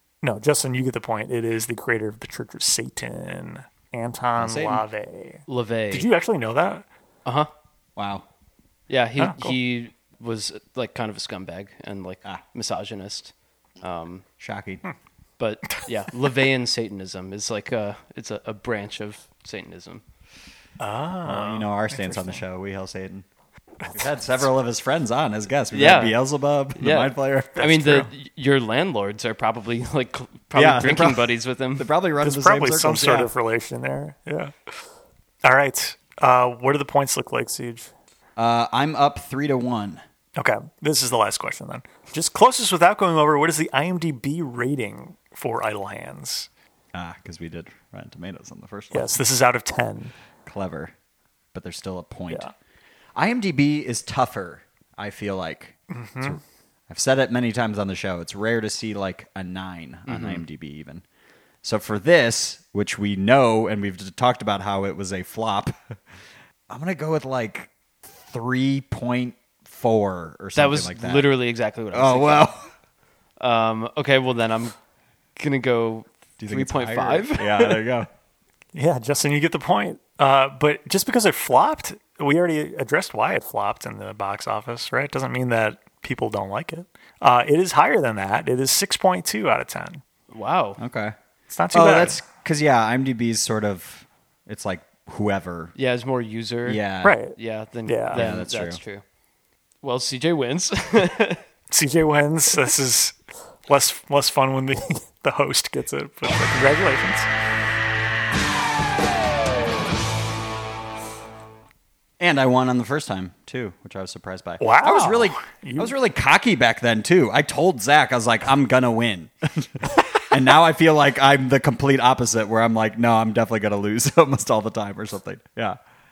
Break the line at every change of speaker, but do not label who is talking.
No, Justin, you get the point. It is the creator of the Church of Satan, Anton
Satan.
LaVey.
LeVay.
Did you actually know that?
Uh huh.
Wow.
Yeah, he
Ah, cool. Ah.
he was like kind of a scumbag and like misogynist. Um,
Shocking.
Hmm.
but yeah, Levian Satanism is like a it's a, a branch of Satanism.
Well, Uh, you know our stance on the show. We hail Satan. We've had several of his friends on as guests. We've
Yeah.
had Beelzebub, the
Yeah.
Mind Flayer.
I mean, the your landlords are probably like cl- probably
Yeah, they
drinking
prob-
buddies with him.
They probably run
There's
the
probably
same
some
circles,
sort
yeah.
of relation there. Yeah. All right. Uh, what do the points look like, Siege?
Uh, I'm up three to one.
Okay. This is the last question then. Just closest without going over, what is the IMDb rating for Idle Hands?
Ah, because we did Rotten Tomatoes on the first one.
Yes, this is out of 10.
clever, but there's still a point.
Yeah.
IMDb is tougher. I feel like
Mm-hmm.
It's- I've said it many times on the show. It's rare to see like a 9 on
Mm-hmm.
IMDb even. So for this, which we know and we've talked about how it was a flop, I'm gonna go with like three point four or something
that was
like that.
literally exactly what I was
oh well.
thinking. Um, okay, well then I'm gonna go
Do you think
three
it's
point
higher?
five.
yeah, there you go.
Yeah, Justin, you get the point. Uh, but just because it flopped, we already addressed why it flopped in the box office, right? Doesn't mean that people don't like it. Uh, it is higher than that. It is 6.2 out of 10.
Wow.
Okay.
It's not too
oh,
bad.
that's because yeah, IMDb is sort of it's like whoever.
Yeah, it's more user.
Yeah.
right.
Yeah. Then
Yeah.
then
Yeah,
that's
that's, true. Well, CJ wins.
CJ wins. This is less less fun when the, the host gets it. But congratulations.
And I won on the first time too, which I was surprised by.
Wow.
I was really,
You-
I was really cocky back then too. I told Zach, I was like, I'm gonna win. and now I feel like I'm the complete opposite, where I'm like, no, I'm definitely gonna lose almost all the time or something. Yeah.